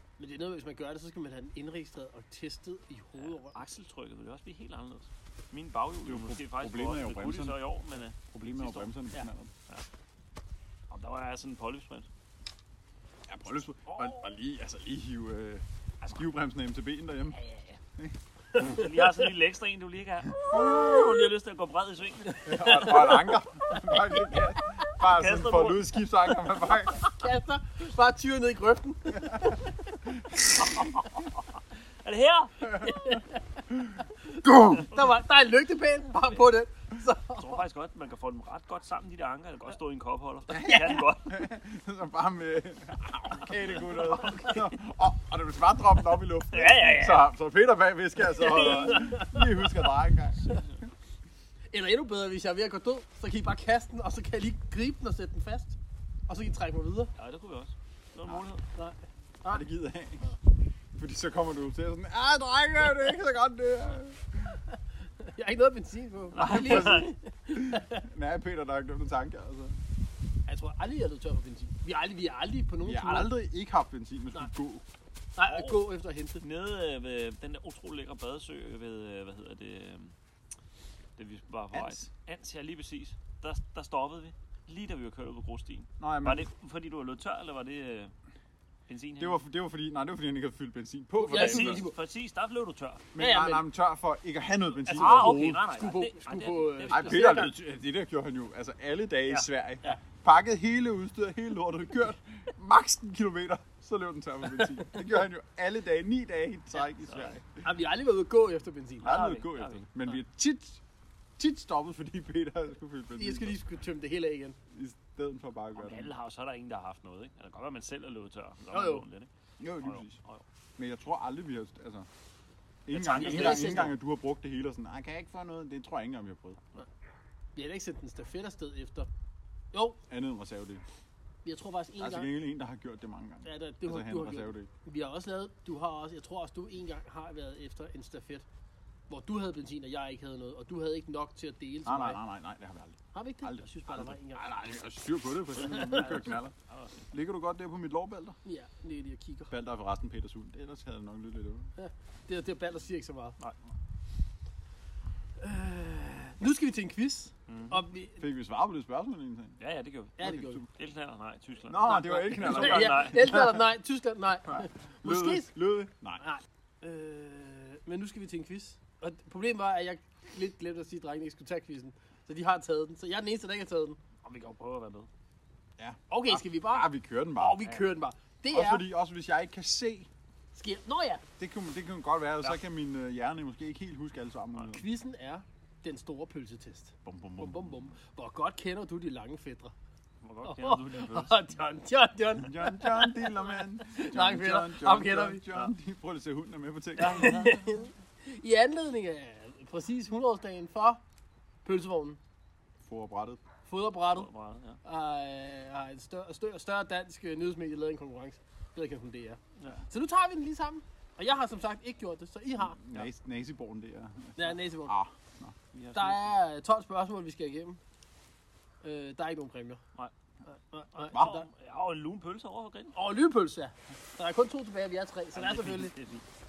Men det er noget, hvis man gør det, så skal man have den indregistreret og testet i hovedet. og Ah. røven. Akseltrykket ville også blive helt anderledes. Min baghjul jo jo måske pro- faktisk problemet også er jo lidt guttig bremserne. så i år, men uh, Problemet er jo Sidste år. bremserne på Ja. knalderen. om der var sådan en polysprint. Ja, Altså. prøv lige, og, og lige, altså lige hive øh, skivebremsen af MTB'en derhjemme. Ja, ja, ja. Du lige har sådan en lille ekstra en, du lige kan have. Uh, lige har lyst til at gå bred i svingen. Og, og et anker. Bare, lidt gas. bare sådan Kaster for mod. at lyde skibsanker. Man bare... Kaster bare tyret ned i grøften. Er det her? Der, var, der er en lygtepæl bare på den. Så, Jeg tror faktisk godt, man kan få dem ret godt sammen, de der anker. Det kan godt stå i en kopholder. Det kan den godt. Så bare med kælegutter. Og, og du vil bare droppe den op i luften. altså. Ja, ja, ja. Så, så Peter bagved skal altså øh, lige huske at dreje en gang. eller endnu bedre, hvis jeg er ved at gå død, så kan I bare kaste den, og så kan jeg lige gribe den og sætte den fast. Og så kan I trække mig videre. Ja, det kunne vi også. Det var en mulighed. Nej. Nej, Ah, det gider jeg ikke. Fordi så kommer du til at sådan, ah, drenge, det er ikke så godt det her. Jeg har ikke noget benzin på. Jeg, har lige, Nej, Nej, Peter, der er glemt en tanke, altså. jeg tror aldrig, jeg er blevet tør for benzin. Vi har aldrig, vi har aldrig på nogen Vi har tur- aldrig ikke haft benzin, hvis vi Nej. skulle gå. Nej, at gå efter at hente. Nede øh, ved den der utrolig lækre badesø ved, øh, hvad hedder det, øh, det vi var på vej. Ans. Ans, ja, lige præcis. Der, der stoppede vi, lige da vi var kørt ud på grusstien. Nej, men Var det fordi, du var løbet tør, eller var det øh, benzin? det, henne? var, det var fordi, nej, det var fordi, han ikke havde fyldt benzin Altså, på. For Ja, dagen præcis. før. præcis, præcis, der blev du tør. Men Ja, ja, nej, men- nej, men tør for ikke at have noget benzin. Altså, ah, okay, overhovedet. nej, nej. Skulle på- nej, det- skulle nej, det- på, det- øh, Ej, det- Peter, det, det der gjorde han jo altså alle dage ja. i Ja. Sverige. Ja. Ja. Pakket hele udstyret, hele lortet, kørt maks en kilometer, så løb den tør for benzin. Det gjorde han jo alle dage, ni dage i træk i Sverige. Jamen, vi har aldrig været ude at gå efter benzin. Der er har noget vi, gå der har efter. vi. Men vi er tit, tit stoppet, fordi Peter skulle fylde benzin. Jeg skal lige skulle tømme det hele af igen. I stedet for bare at gøre Men det. alle har jo- så er der ingen, der har haft noget, ikke? Det kan godt være, at man selv er løbet tør. men Jo, Så har man jo. lånt Lidt, ikke? Jo, lige Jo, præcis. jo, jo. Men jeg tror aldrig, vi har... Altså, ingen tager gang, den ingen ikke gang, sidste ingen gang, år. at du har brugt det hele og sådan, nej, kan jeg ikke få noget? Det tror jeg ikke engang, vi har prøvet. Vi har heller ikke sendt en stafet afsted efter. Jo, Andet end reservedel. jeg tror faktisk en Der er til gang. gengæld en, der har gjort det mange gange. Ja, der, det Altså, har, han du har gjort. reservedel. Vi har også lavet, du har også, jeg tror også, du en gang har været efter en stafet, hvor du havde benzin, og jeg ikke havde noget, og du havde ikke nok til at dele til Nej, nej, mig. nej, nej, nej, det har vi aldrig. Har vi ikke det? Aldrig. Jeg synes bare, der var en gang. Nej, nej, jeg er styr på det, for eksempel, når vi kører knaller. Ligger du godt der på mit lårbælter? Ja, lige lige og kigger. Balder er forresten Peters hund. Ellers havde det nok lidt lidt ud. Det, det er Balder siger ikke så meget. Nej. Nu skal vi til en quiz. Og vi, Fik vi svar på det spørgsmål egentlig? Ja, ja, det gjorde vi. ja, det gjorde vi. Elknaller? Nej, Tyskland. Nå, det var ikke knaller. Tyskland, Ja, nej. Elfland, nej. Tyskland, nej. Måske Lød det? Nej. Nej. Øh, men nu skal vi til en quiz. Og problemet var, at jeg lidt glemte at sige, at drengene ikke skulle tage quizzen. Så de har taget den. Så jeg er den eneste, der ikke har taget den. Og vi kan jo prøve at være med. Okay, skal vi bare... Ah, vi kører den bare. Åh, oh, vi kører den bare. Det Også er... fordi, også hvis jeg ikke kan se, Sker... Nå ja, det kunne, det kunne godt være, så kan min øh, hjerne måske ikke helt huske alle sammen. quizzen er den store pølsetest. Bum, bum, Bum, bum. bum, bum. Hvor godt kender du de lange fædre? Hvor godt kender du din pølse? John, John, John. John, John Dillermand. John, Tak, Peter. John, Ham John, kender John, vi. John, John. Prøv lige at se, hunden er med på ting. I anledning af præcis 100-årsdagen for pølsevognen, Forbrættet. foderbrættet, Hvor meget, ja. har- har et større, større, større dansk øh, nyhedsmedie lavet en konkurrence. Jeg ved ikke, om det er. Ja. Så nu tager vi den lige sammen. Og jeg har som sagt ikke gjort det, så I har. Mm. Nas, Naziborgen der. Ja, næsebord. Ah, Vi har Der sådan- er øh, 12 spørgsmål, vi skal igennem. Øh, der er ikke nogen præmier. Nej. Nej, nej, nej. Wow, Så der- jeg har jo en lun pølse over for grillen. Og lynpølse, ja. Der er kun to tilbage, og vi er tre, så der er selvfølgelig. Det er fint.